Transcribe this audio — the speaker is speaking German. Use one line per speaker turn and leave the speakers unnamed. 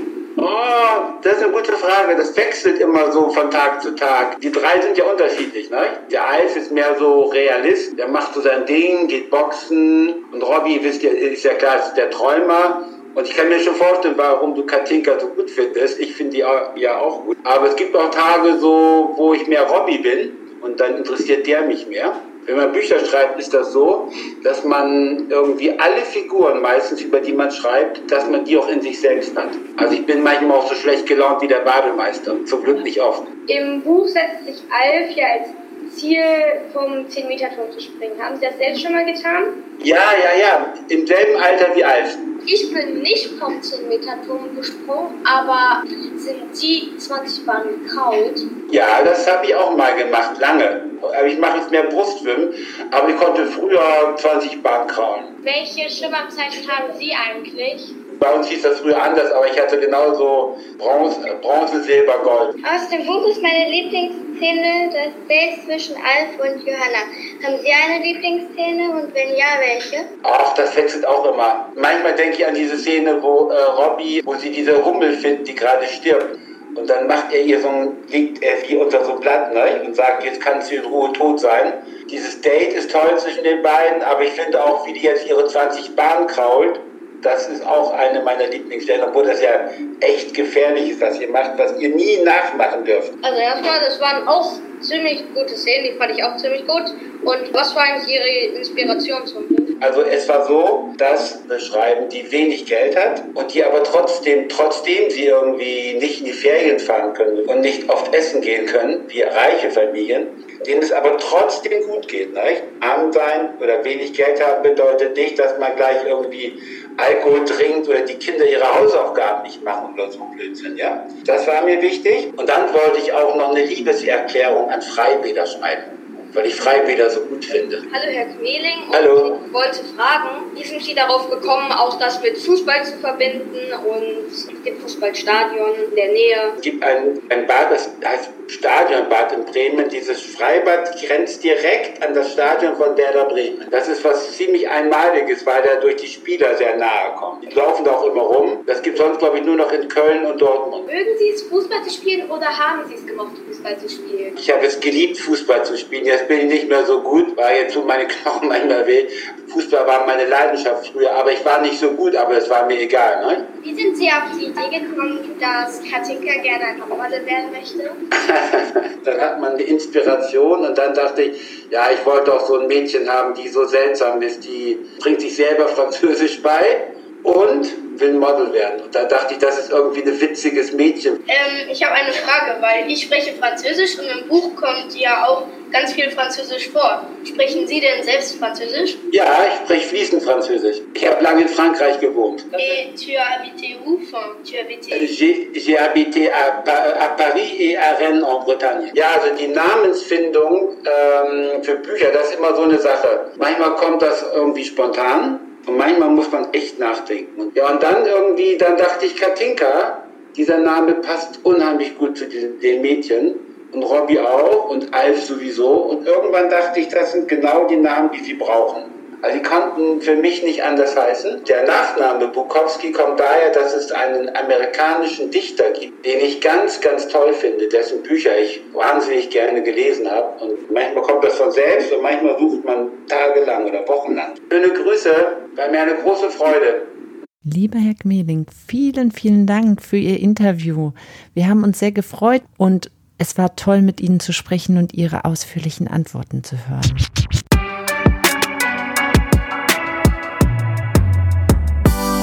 Oh, das ist eine gute Frage. Das wechselt immer so von Tag zu Tag. Die drei sind ja unterschiedlich. Ne? Der Alf ist mehr so Realist. Der macht so sein Ding, geht boxen. Und Robby, wisst ihr, ist ja klar, ist der Träumer. Und ich kann mir schon vorstellen, warum du Katinka so gut findest. Ich finde die ja auch gut. Aber es gibt auch Tage so, wo ich mehr Robby bin. Und dann interessiert der mich mehr. Wenn man Bücher schreibt, ist das so, dass man irgendwie alle Figuren meistens, über die man schreibt, dass man die auch in sich selbst hat. Also ich bin manchmal auch so schlecht gelaunt wie der Babelmeister. Zum Glück nicht oft.
Im Buch setzt sich Alf ja als Ziel vom 10-Meter-Turm zu springen. Haben Sie das selbst schon mal getan?
Ja, ja, ja. Im selben Alter wie Alf.
Ich bin nicht vom 10-Meter-Turm gesprungen, aber sind Sie 20 Bahnen gekrault?
Ja, das habe ich auch mal gemacht, lange. Aber ich mache jetzt mehr Brustschwimmen, aber ich konnte früher 20 Bahnen kraulen.
Welche Schwimmabzeichen haben Sie eigentlich?
Bei uns hieß das früher anders, aber ich hatte genauso Bronze, Bronze Silber, Gold.
Aus dem Buch ist meine Lieblingsszene das Date zwischen Alf und Johanna. Haben Sie eine Lieblingsszene und wenn ja, welche?
Ach, das wechselt auch immer. Manchmal denke ich an diese Szene, wo äh, Robbie, wo sie diese Hummel findet, die gerade stirbt. Und dann macht er ihr so ein, liegt er sie unter so Blatt ne, und sagt, jetzt kannst du in Ruhe tot sein. Dieses Date ist toll zwischen den beiden, aber ich finde auch, wie die jetzt ihre 20 Bahnen krault das ist auch eine meiner Lieblingsstellen, obwohl das ja echt gefährlich ist, was ihr macht, was ihr nie nachmachen dürft.
Also erstmal, das waren auch ziemlich gute Szenen, die fand ich auch ziemlich gut. Und was war eigentlich Ihre Inspiration zum Buch?
Also es war so, dass eine Schreiben, die wenig Geld hat und die aber trotzdem, trotzdem sie irgendwie nicht in die Ferien fahren können und nicht oft essen gehen können, wie reiche Familien, denen es aber trotzdem gut geht. Nicht? Arm sein oder wenig Geld haben bedeutet nicht, dass man gleich irgendwie Alkohol trinkt oder die Kinder ihre Hausaufgaben nicht machen oder so Blödsinn. Ja? Das war mir wichtig. Und dann wollte ich auch noch eine Liebeserklärung an Freibäder schreiben weil ich Freibäder so gut finde.
Hallo Herr Kmeling.
Hallo.
Ich wollte fragen, wie sind Sie darauf gekommen, auch das mit Fußball zu verbinden und dem Fußballstadion in der Nähe?
Es gibt ein, ein Bad, das heißt Stadionbad in Bremen. Dieses Freibad grenzt direkt an das Stadion von Werder Bremen. Das ist was ziemlich Einmaliges, weil er durch die Spieler sehr nahe kommt. Die laufen da auch immer rum. Das gibt sonst, glaube ich, nur noch in Köln und Dortmund.
Mögen Sie es, Fußball zu spielen oder haben Sie es gemocht, Fußball zu spielen?
Ich habe es geliebt, Fußball zu spielen. Jetzt bin ich nicht mehr so gut, weil jetzt tun meine Knochen manchmal weh. Fußball war meine Leidenschaft früher, aber ich war nicht so gut, aber es war mir egal. Ne?
Wie sind Sie auf die Idee gekommen, dass Katinka gerne ein Hauptmodel werden möchte?
dann hat man eine Inspiration und dann dachte ich, ja, ich wollte auch so ein Mädchen haben, die so seltsam ist, die bringt sich selber Französisch bei und will Model werden. Und da dachte ich, das ist irgendwie ein witziges Mädchen.
Ähm, ich habe eine Frage, weil ich spreche Französisch und im Buch kommt ja auch ganz viel Französisch vor. Sprechen Sie denn selbst Französisch?
Ja, ich spreche fließend Französisch. Ich habe lange in Frankreich gewohnt.
Et tu as habité où? Tu habité...
J'ai habité à, à, Paris et à Rennes en Bretagne. Ja, also die Namensfindung ähm, für Bücher, das ist immer so eine Sache. Manchmal kommt das irgendwie spontan. Und manchmal muss man echt nachdenken. Ja, und dann irgendwie, dann dachte ich, Katinka, dieser Name passt unheimlich gut zu den Mädchen. Und Robbie auch und Alf sowieso. Und irgendwann dachte ich, das sind genau die Namen, die sie brauchen. Also die konnten für mich nicht anders heißen. Der Nachname Bukowski kommt daher, dass es einen amerikanischen Dichter gibt, den ich ganz, ganz toll finde, dessen Bücher ich wahnsinnig gerne gelesen habe. Und manchmal kommt das von selbst und manchmal sucht man tagelang oder wochenlang. Schöne Grüße, war mir eine große Freude.
Lieber Herr Gmeling, vielen, vielen Dank für Ihr Interview. Wir haben uns sehr gefreut und es war toll, mit Ihnen zu sprechen und Ihre ausführlichen Antworten zu hören.